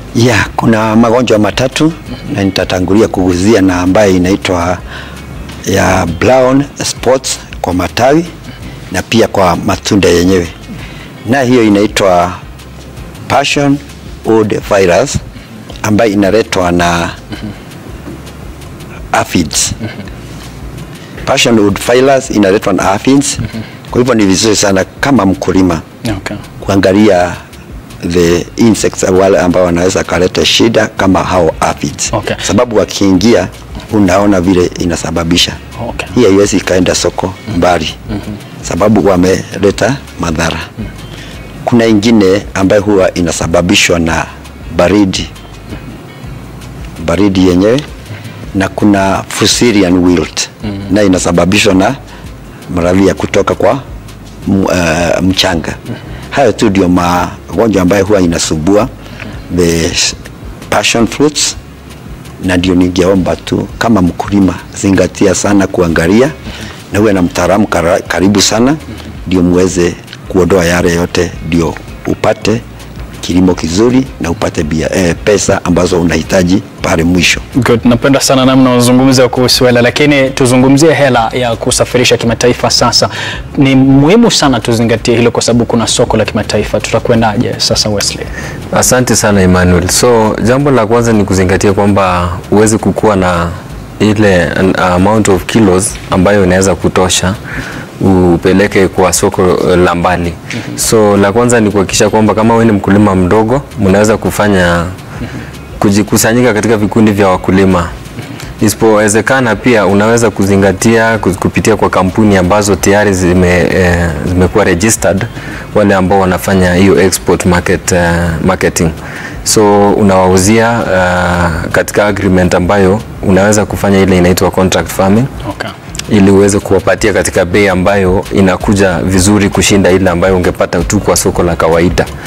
Ya, kuna magonjwa matatu na nitatangulia kuguzia na ambayo inaitwa ya brown spots kwa matawi na pia kwa matunda yenyewe, na hiyo inaitwa passion wood virus ambayo inaletwa na aphids. Passion wood virus inaletwa na aphids. Kwa hivyo ni vizuri sana kama mkulima Okay. kuangalia the insects wale ambao wanaweza kaleta shida kama hao aphids. Okay. Sababu wakiingia unaona vile inasababisha. Okay. Hii haiwezi ikaenda soko mbali Mm -hmm. sababu wameleta madhara. Kuna ingine ambayo huwa inasababishwa na baridi baridi yenyewe na kuna fusarian wilt mm -hmm. na inasababishwa na maradhi ya kutoka kwa uh, mchanga. Mm -hmm. Hayo tu ndio magonjwa ambayo huwa inasubua the passion fruits, na ndio ningeomba tu kama mkulima, zingatia sana kuangalia na uwe na mtaalamu karibu sana, ndio muweze kuondoa yale yote, ndio upate kilimo kizuri na upate bia, eh, pesa ambazo unahitaji pale mwisho. Good. Napenda sana namna unazungumza kuhusu hela, lakini tuzungumzie hela ya kusafirisha kimataifa. Sasa ni muhimu sana tuzingatie hilo, kwa sababu kuna soko la kimataifa. Tutakwendaje sasa, Wesley? Asante sana Emmanuel. So jambo la kwanza ni kuzingatia kwamba huwezi kukuwa na ile an- amount of kilos ambayo inaweza kutosha upeleke kwa soko la mbali. Mm -hmm. So la kwanza ni kuhakikisha kwamba kama wewe ni mkulima mdogo, mnaweza kufanya mm -hmm. kujikusanyika katika vikundi vya wakulima. Isipowezekana pia unaweza kuzingatia kupitia kwa kampuni ambazo tayari zime, eh, zimekuwa registered, wale ambao wanafanya hiyo export market, uh, marketing. So unawauzia uh, katika agreement ambayo unaweza kufanya ile inaitwa contract farming Okay. Ili uweze kuwapatia katika bei ambayo inakuja vizuri kushinda ile ambayo ungepata tu kwa soko la kawaida.